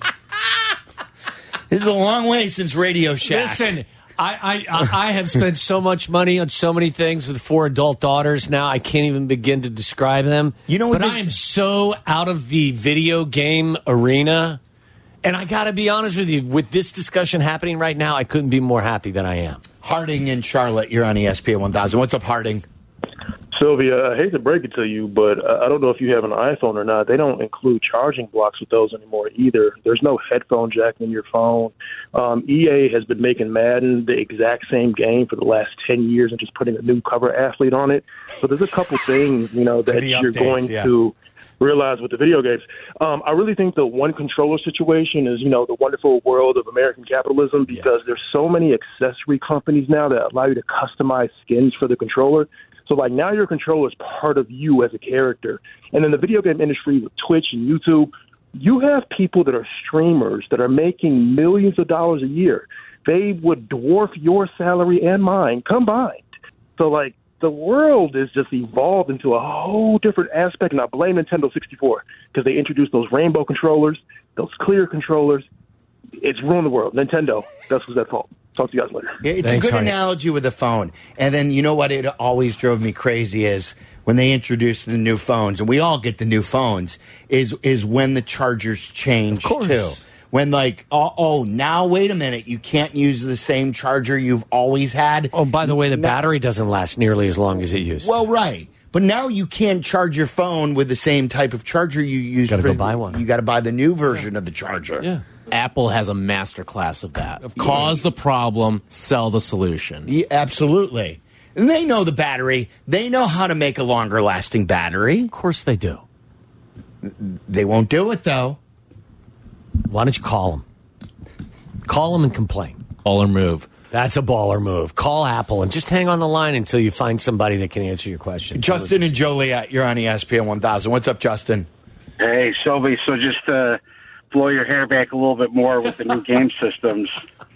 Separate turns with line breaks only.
this is a long way since Radio Shack.
Listen, I, I- I, I have spent so much money on so many things with four adult daughters now, I can't even begin to describe them.
You know what
But
the-
I am so out of the video game arena. And I got to be honest with you, with this discussion happening right now, I couldn't be more happy than I am.
Harding in Charlotte, you're on E ESPN 1000. What's up, Harding?
Sylvia, I hate to break it to you, but uh, I don't know if you have an iPhone or not. They don't include charging blocks with those anymore either. There's no headphone jack in your phone. Um, EA has been making Madden the exact same game for the last 10 years and just putting a new cover athlete on it. So there's a couple things, you know, that
The
you're
updates,
going
yeah.
to realize with the video games. Um, I really think the one controller situation is, you know, the wonderful world of American capitalism because there's so many accessory companies now that allow you to customize skins for the controller. So like now your controller is part of you as a character. And in the video game industry with Twitch and YouTube, you have people that are streamers that are making millions of dollars a year. They would dwarf your salary and mine combined. So like the world is just evolved into a whole different aspect, and I blame Nintendo 64 because they introduced those rainbow controllers, those clear controllers. It's ruined the world. Nintendo, that's who's at fault. Talk to you guys later.
Yeah, It's
Thanks,
a good
Harding.
analogy with the phone. And then you know what it always drove me crazy is when they introduced the new phones, and we all get the new phones, is is when the chargers change too. When like oh, oh now wait a minute you can't use the same charger you've always had.
Oh, by the way, the
No.
battery doesn't last nearly as long as it used. to.
Well, right. But now you can't charge your phone with the same type of charger you use.
Gotta
for
go
the-
buy one.
You got to buy the new version of the charger.
yeah.
Apple has a master class of that. Cause the problem, sell the solution.
Yeah, absolutely. And they know the battery. They know how to make a longer lasting battery.
Of course they do.
They won't do it though.
Why don't you call them? Call them and complain.
All or move.
That's a baller move. Call Apple and just hang on the line until you find somebody that can answer your question.
Justin and Joliet, you're on E ESPN 1000. What's up, Justin?
Hey, Sylvie, so just uh, blow your hair back a little bit more with the new game systems.